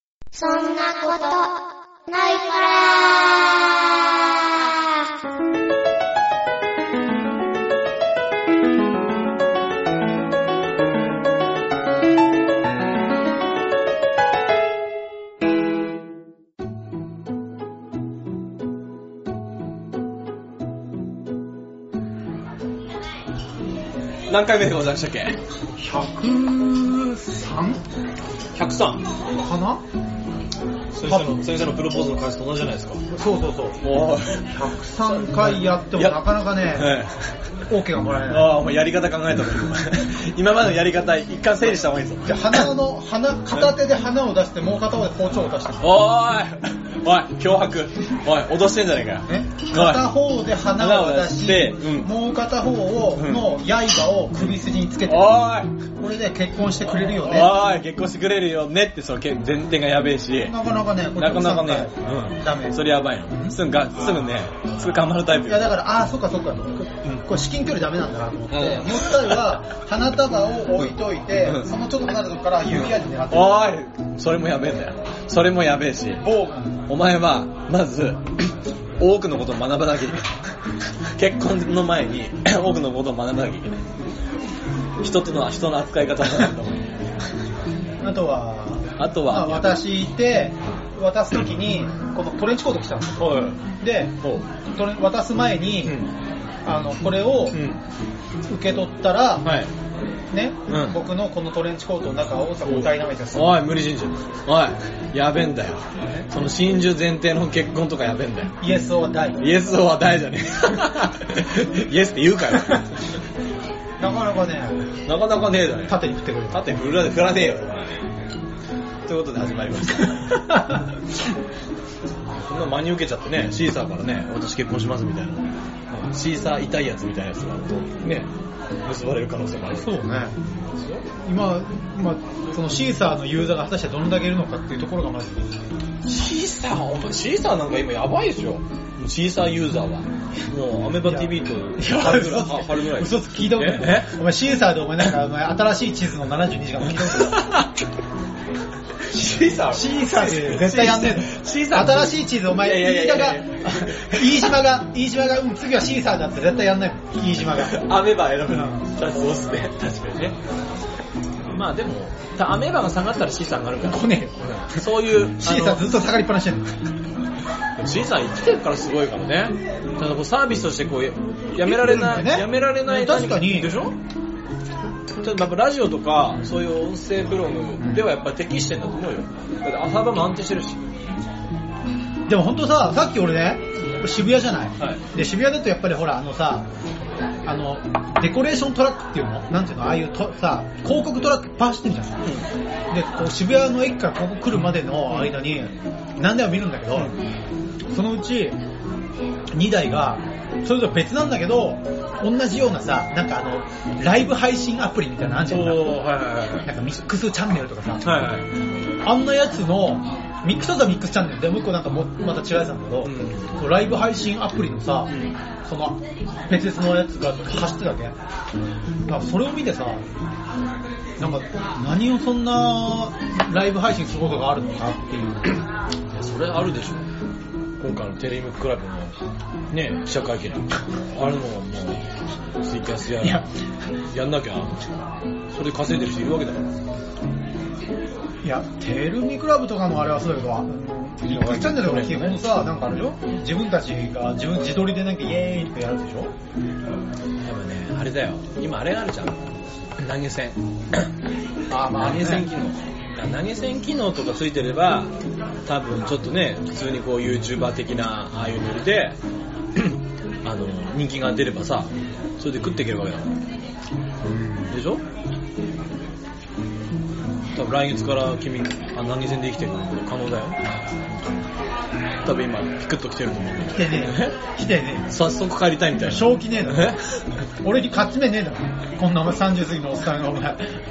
そんなこと、ないから何回目でございましたっけ 103? ?103。かな先生の、先生のプロポーズの回数と同じじゃないですか。そうそうそう。お103回やってもいやなかなかね、ええ OK がもらえない。ああ、お前やり方考えたの今までのやり方、一回整理した方がいいぞ。じゃあ鼻の、鼻、片手で鼻を出して、もう片方で包丁を出して。おーいおい、脅迫。おい、脅してんじゃねえかよ。ね、片方で鼻を出し、鼻を出してうんもう片方を、うんの刃を首筋につけて、おいこれで結婚してくれるよね。おい、結婚してくれるよねって、そう、け前提がやべえし。なかなかね、これなかなかね、うん。ダメ。それやばいよ。すぐが、すぐね、すぐ頑張るタイプいよや。だから、ああー、そっかそっかと、これ至近距離ダメなんだなと思って、もう一回は花束を置いといて、うんそのちょっと離れたとこから指輪で狙ってる。おいそれもやべえんだよ。それもやべえし。ボーガン。お前は、まず、多くのことを学ばなきゃいけない。結婚の前に、多くのことを学ばなきゃいけない。人との、人の扱い方だなと思う。あとは、あとはまあ私いて、渡すときに、このトレンチコート着たんですよ。おい。で、おう。トレ渡す前に、ん。あの、これを受け取ったら、はい。ね、うん僕のこのトレンチコートの中を歌いなめておい、無理心中。おい、やべえんだよ。その真珠前提の結婚とかやべえんだよ。イエスを大。イエスは大じゃね え。イエスって言うから。なかなかね、なかなかねえだね。縦に振ってくれる。縦振ら振らねえよ、そんなねということで始まりました。そんな真に受けちゃってね、シーサーからね、私結婚しますみたいな。シーサー痛いやつみたいなやつが、 ね、結ばれる可能性もある。そうね。今、今、そのシーサーのユーザーが果たしてどんだけいるのかっていうところがまず、シーサー、お前シーサーなんか今やばいでしょ。シーサーユーザーは。もう、アメバ TV と春ぐらい、は春ぐらい。嘘つき聞いたことないえ。お前シーサーでお前なんか、お前新しい地図の72時間聞いたことない。シーサーシーサーで絶対やんねえシーサー新しい地図お前、いやいや飯いやい田がや、飯島が、飯島が、うん、次はシーサーだって絶対やんないもん。飯島が。アメバ選ぶうな。そうっすね。確かにね。まあでも、アメーバが下がったら C さんがあるから。来ねえよ。そういう、シーサーずっと下がりっぱなしやん。あの C さん生きてるからすごいからね。ただこうサービスとしてこう、やめられない、生きてるんだよねやめられない。確かにでしょただやっぱラジオとか、そういう音声ブログではやっぱ適してんだと思うよ。だって朝晩も安定してるし。でも本当さ、さっき俺ね、渋谷じゃない、はで、渋谷だとやっぱりほら、あのさ、あの、デコレーショントラックっていうのなんていうのああいうとさ、広告トラックいっぱい走ってるじゃん。で、こう渋谷の駅からここ来るまでの間に、何台も見るんだけど、そのうち、2台が、それぞれ別なんだけど、同じようなさ、なんかあの、ライブ配信アプリみたいなのあんじゃん。なんおー、はいはいはい。かミックスチャンネルとかさ、はいはい。あんなやつの、ミックスとはミックスチャンネルで、もう一個なんかもまた違うやつなんだけど、うライブ配信アプリのさ、うんその別々のやつが走ってたわけ。だからそれを見てさ、なんか何をそんなライブ配信することがあるのかっていう。いやそれあるでしょ今回のテレビクラブのね記者会見とかあるのはもうツイキャスやいややんなきゃそれ稼いでる人いるわけだからいや、テルミクラブとかのあれはそうだけど、あミックスチャンネルは基本さ、なんかあれでしょ自分たちが自分自撮りでなんかイエーイってやるでしょやっぱねあれだよ今あれがあるじゃん投げ銭あーまあ投げ銭機能だから投げ銭機能とかついてれば多分ちょっとね普通にこう YouTuber 的なああいうノリで あの人気が出ればさそれで食っていけるわけだからでしょ多分来月から君、あ、何線で生きてるのこれ可能だよ。多分今、ピクッと来てると思うけど来てね えよ。来てねえよ。早速帰りたいみたいな。正気ね えだえろ。俺に勝ち目ねえだろ。こんなお前30過ぎのおっさんがお前。